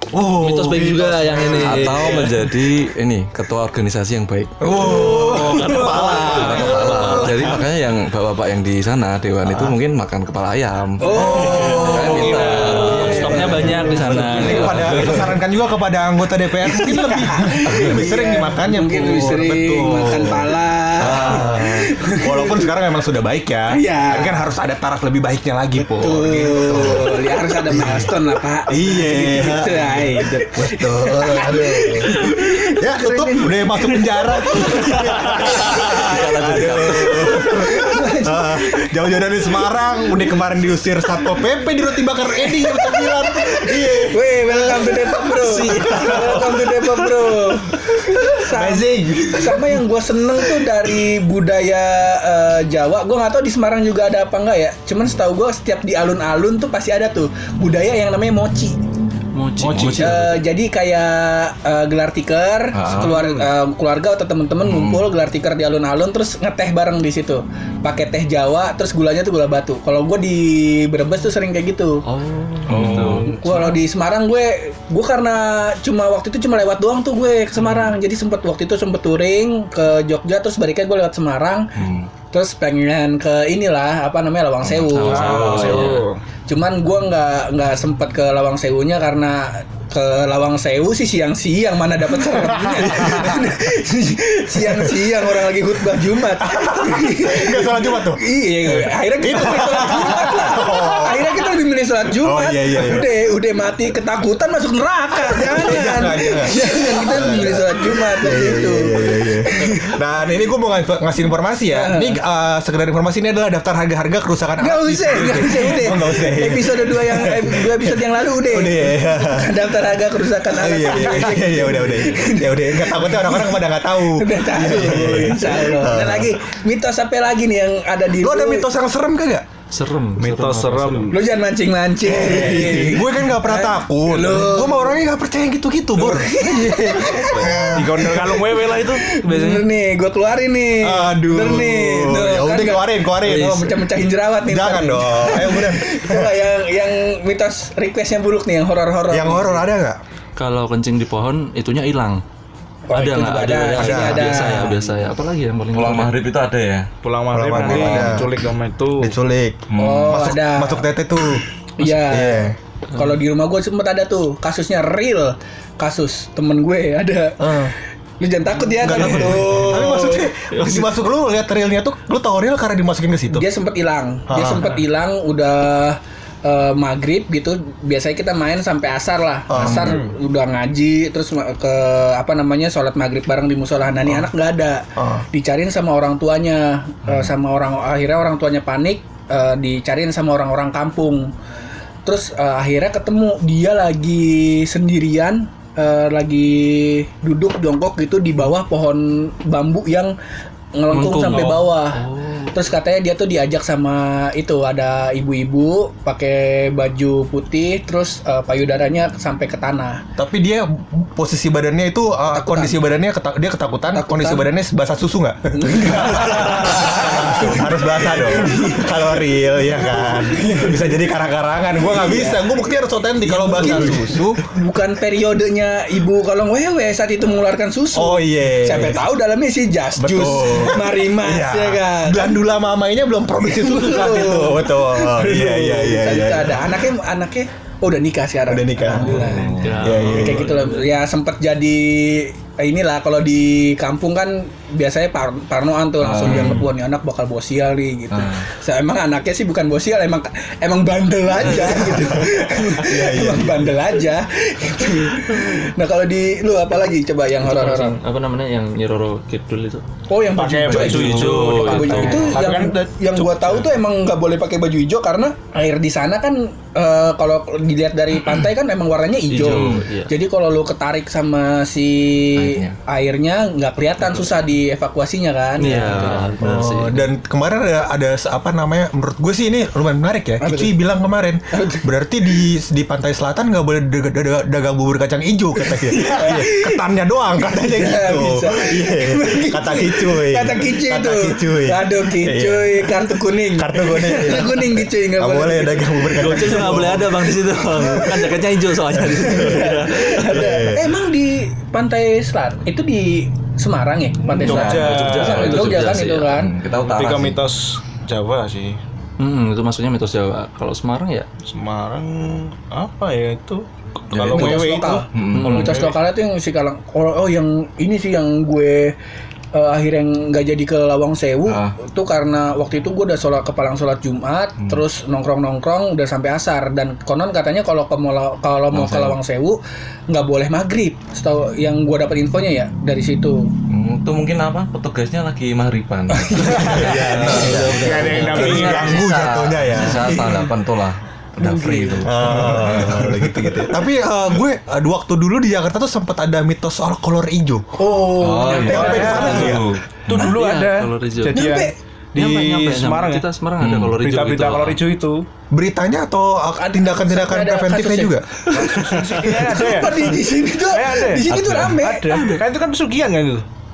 Oh, Mitos baik juga yang ini. Atau menjadi ini ketua organisasi yang baik. Oh, kepala. kepala. Jadi makanya yang bapak-bapak yang di sana dewan itu mungkin makan kepala ayam. Oh. Minta. Banyak di sana. Ini kepada kita sarankan juga kepada anggota DPR mungkin lebih lebih sering dimakannya Mungkin lebih sering Betul. makan pala. Ah. Walaupun sekarang memang sudah baik ya. Iya. Tapi kan harus ada taraf lebih baiknya lagi, Pur. Tuh, ya harus ada milestone lah pak. Iya. Gitu ay. Betul. Aduh. Ya, tutup udah masuk penjara. Jauh-jauh dari Semarang, udah kemarin diusir Satpol PP di roti bakar Edi jam 9. Iya. Weh, welcome to Depok bro. welcome to Depok bro. Sa- Amazing. Sama yang gue seneng tuh dari budaya eh, Jawa. Gue nggak tahu di Semarang juga ada apa enggak ya. Cuman setahu gue setiap di alun-alun tuh pasti ada tuh budaya yang namanya mochi. Mochi. Eh, jadi kayak eh, gelar tikar, keluar, eh, keluarga atau teman-teman ngumpul gelar tikar di alun-alun, terus ngeteh bareng di situ, pakai teh Jawa, terus gulanya tuh gula batu. Kalau gue di Brebes tuh sering kayak gitu. Oh, gitu. Kalau di Semarang gue, gue karena cuma waktu itu cuma lewat doang tuh gue ke Semarang. Jadi sempet waktu itu sempet touring ke Jogja, terus baliknya gue lewat Semarang. Terus pengen ke inilah apa namanya Lawang Sewu. Lawang Sewu. Cuman gue nggak nggak sempet ke Lawang Sewunya karena ke Lawang Sewu sih siang-siang mana dapat seremnya. siang-siang orang lagi khutbah Jumat. Enggak salah Jumat tuh. Iya, akhirnya kita sholat Jumat lah. Akhirnya kita lebih milih sholat Jumat. Oh, iya, iya, iya. Udah, udah mati ketakutan masuk neraka. Jangan, Jangan, jangan. jangan kita milih sholat Jumat waktu itu. Dan ini gue mau ngas- ngasih informasi ya. Ini eh, sekedar informasi ini adalah daftar harga-harga kerusakan Gak usah, gak usah, udah. Oh, nggak usah. ya. Episode 2 yang eh, dua episode yang lalu udah. Udah ya. Daftar harga kerusakan Oh, alat. iya, iya, iya, iya, udah, udah. Ya udah, enggak takutnya orang-orang pada nggak tahu. Udah tahu, insya Allah. Dan lagi mitos apa lagi nih yang ada di Lu ada mitos yang serem kagak? Serem. Mitos serem. Lu jangan mancing-mancing. gue kan gak pernah takut. Lu- Gue mah orangnya gak percaya gitu-gitu, Bor. Di gondol kalung wewe lah itu. Bener nih, gue keluarin nih. Aduh. Bener nih. Tuh, Ya kan udah nggak- keluarin, keluarin. Oh, mecah-mecahin jerawat nih. Jangan dong. Ayo bener. Coba yang yang mitos requestnya buluk nih, yang horor-horor. Yang horor ada gak? Kalau kencing di pohon itunya hilang. Oh, ada itu nggak juga ada, ada. ada, ada. biasa ya biasa ya apalagi yang paling Pulang maghrib itu ada ya. Pulang maghrib nanti ada. diculik sama itu. Diculik. Oh, masuk ada. masuk tete tuh. Iya. Iya. Kalau di rumah gue sempet ada tuh kasusnya real kasus temen gue ada. Lu jangan takut ya takut. tuh. Tapi maksudnya dimasuk lu lihat realnya tuh lu tahu real karena dimasukin ke situ. dia sempet hilang. Dia sempet hilang udah eh, maghrib gitu. Biasanya kita main sampai asar lah. Ah. Asar udah ngaji terus ke apa namanya sholat maghrib bareng di musola. Nah ini anak nggak ada. Ah. Dicariin sama orang tuanya. Eh, sama orang akhirnya orang tuanya panik. eh, dicariin sama orang-orang kampung. Terus eh, akhirnya ketemu dia lagi sendirian. eh, lagi duduk jongkok gitu di bawah pohon bambu yang ngelengkung sampai Oh. Terus katanya dia tuh diajak sama itu ada ibu-ibu pakai baju putih, terus eh, payudaranya sampai ke tanah. Tapi dia posisi badannya itu uh, kondisi badannya keta- dia ketakutan, Ketakutan. kondisi badannya basah susu nggak? Harus basah dong. Kalau real ya kan. Bisa jadi karang-karangan. Gua nggak bisa. Gua bukti harus otentik kalau basah susu. Bukan periodenya ibu kalau wewe saat itu mengeluarkan susu. Oh iya. Siapa tahu dalamnya sih Betul. juice, marimas Iya. ya kan. Glandula mamainya belum produksi susu saat itu. Betul. Iya iya iya Saat iya. itu ada anaknya anaknya oh udah nikah sekarang. Udah nikah. Alhamdulillah. Iya Ya, iya. kayak gitu loh. Ya sempet jadi inilah kalau di kampung kan biasanya par parnoan tuh langsung Hmm. dianggap wah nih anak bakal bosial nih gitu. Ah. Saya emang anaknya sih bukan bosial, emang emang bandel aja gitu. Iya, emang bandel aja. gitu. Nah kalau di lu apa lagi coba yang horor-horor? apa namanya yang Nyiroro Kidul itu Oh yang baju Pakai hijau. baju hijau. Baju Itu. itu yang kan yang gua tahu tuh emang nggak boleh pakai baju hijau karena air di sana kan eh, kalau dilihat dari pantai kan emang warnanya hijau. Hijau, iya. Jadi kalau lu ketarik sama si Airnya. airnya nggak kelihatan susah dievakuasinya kan. iya sih Oh, dan kemarin ada ada apa namanya menurut gue sih ini lumayan menarik ya. Icuy bilang kemarin berarti di di pantai selatan nggak boleh dag- dag- dagang bubur kacang hijau katanya. Iya, Ketannya doang katanya Ya, gitu. Iya, kata kicuy. Kata kicuy Kata itu. kicuy. Aduh kicuy, Iya. kartu kuning. Kartu kuning. Kartu kuning kicuy nggak boleh dagang bubur kacang Goceng nggak boleh ada bang di situ kan jaketnya hijau soalnya di situ Emang di pantai selat itu di Semarang ya pantai Jogja. Selatan? Jogja. Jogja, Itu Jogja Jogja kan sih, itu ya. kan. Kita utara. Mitos Jawa sih. hmm, itu maksudnya mitos Jawa kalau Semarang ya Semarang apa ya itu? Ya, Kalau itu wewe itu lokal. Hmm. Komunitas lokalnya tuh yang si kalang oh, oh yang ini sih yang gue eh, akhirnya nggak jadi ke Lawang Sewu Ah. itu karena waktu itu gue udah sholat kepalang sholat Jumat Hmm. terus nongkrong nongkrong udah sampai asar dan konon katanya kalau ke Mola- kalau mau ke. Lawang Sewu nggak boleh maghrib setahu yang gue dapat infonya ya dari situ Hmm, itu mungkin apa? Petugasnya lagi mahriban. Nggak ada yang dampingin. Sisa- Ganggu sisa- jatuhnya ya. Sisa tanggapan tuh lah. Udah free itu. Ah, gitu gitu. Tapi eh, gue eh, waktu dulu di Jakarta tuh sempat ada mitos soal kolor hijau. oh, nyampe sampai di sana nggak ya? Itu dulu Iya, ada kolor hijau. kejadian Nyampe. di Nyampe, nyampe. Semarang ya. kita Semarang ada kolor hijau Berita-berita gitu. kolor hijau itu. Beritanya atau eh, tindakan-tindakan preventifnya juga? Kayaknya ada ya? Di, di sini tuh ada ya? di sini tuh rame Ada. Kan itu kan pesugihan kan itu.